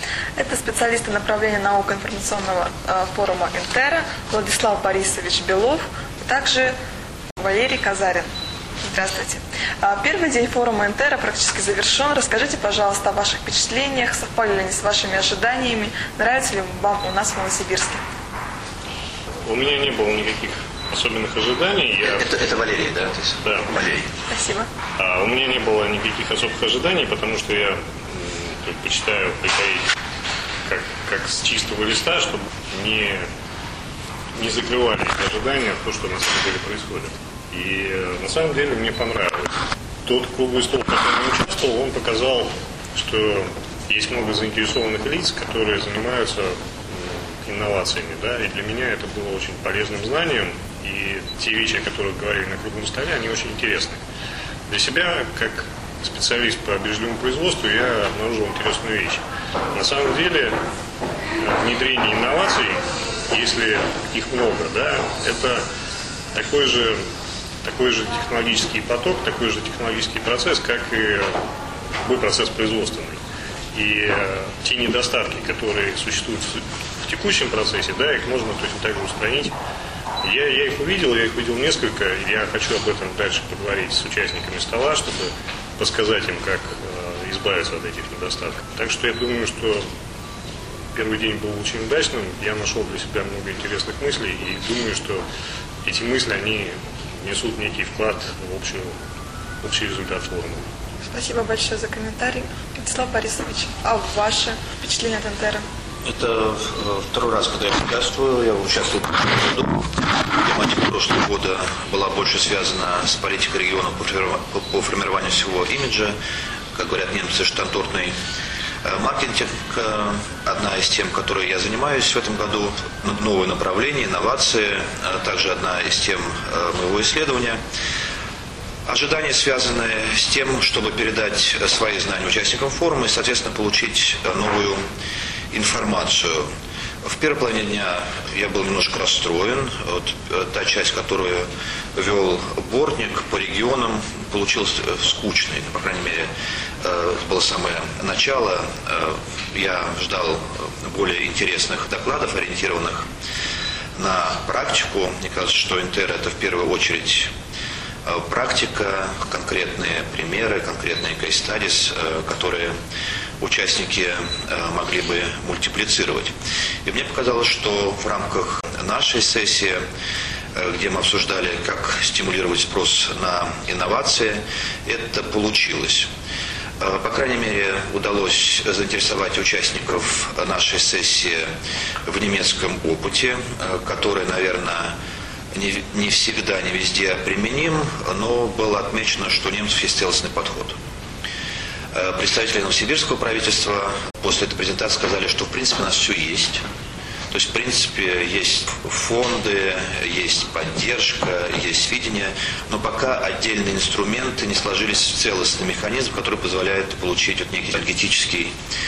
Это специалисты направления наука информационного э, форума Интера Владислав Борисович Белов, а также Валерий Казарин. Здравствуйте. А, Первый день форума Интера практически завершен. Расскажите, пожалуйста, о ваших впечатлениях, совпали ли они с вашими ожиданиями, нравится ли вам у нас в Новосибирске? У меня не было никаких особенных ожиданий. Я, Это, это Валерий, да? То есть Да. Валерий. Спасибо. а, у меня не было никаких особых ожиданий, потому что я предпочитаю приходить как, как с чистого листа, чтобы не, не закрывались ожидания то, что на самом деле происходит. И э, на самом деле мне понравилось. Тот круглый стол, в котором я участвовал, он показал, что есть много заинтересованных лиц, которые занимаются инновациями. Да? И для меня это было очень полезным знанием. И те вещи, о которых говорили на круглом столе, они очень интересны. Для себя, как специалист по бережливому производству, я обнаружил интересную вещь. На самом деле, внедрение инноваций, если их много, да, это такой же, такой же технологический поток, такой же технологический процесс, как и любой процесс производственный. И э, те недостатки, которые существуют в текущем процессе, да, их можно точно так же устранить. Я, я их увидел, я их увидел несколько, я хочу об этом дальше поговорить с участниками стола, чтобы подсказать им, как э, избавиться от этих недостатков. Так что я думаю, что первый день был очень удачным, я нашел для себя много интересных мыслей, и думаю, что эти мысли, они несут некий вклад в общую, общий результат форума. Спасибо большое за комментарий. Владислав Борисович, а ваше впечатление от Интера? Это э, второй раз, когда я участвую. Я участвовал в прошлом году. Тематика прошлого года была больше связана с политикой региона по формирова- по- по формированию всего имиджа. Как говорят немцы, штантортный э, маркетинг. э, Одна из тем, которой я занимаюсь в этом году. Новые направления, инновации. Также одна из тем моего исследования. Ожидания связаны с тем, чтобы передать свои знания участникам форума и, соответственно, получить новую информацию. В первой половине дня я был немножко расстроен. Вот, э, та часть, которую вел Бортник по регионам, получилась э, скучной. По крайней мере, э, было самое начало. Э, Я ждал более интересных докладов, ориентированных на практику. Мне кажется, что Интер это в первую очередь практика, конкретные примеры, конкретные кейс-стадис, которые участники э, могли бы мультиплицировать. И мне показалось, что в рамках нашей сессии, э, где мы обсуждали, как стимулировать спрос на инновации, это получилось. Э, По крайней мере, удалось заинтересовать участников нашей сессии в немецком опыте, который, наверное, не, не всегда, не везде применим, но было отмечено, что у немцев есть целостный подход. Э, Представители новосибирского правительства после этой презентации сказали, что в принципе у нас все есть. То есть, в принципе, есть фонды, есть поддержка, есть видение, но пока отдельные инструменты не сложились в целостный механизм, который позволяет получить вот некий энергетический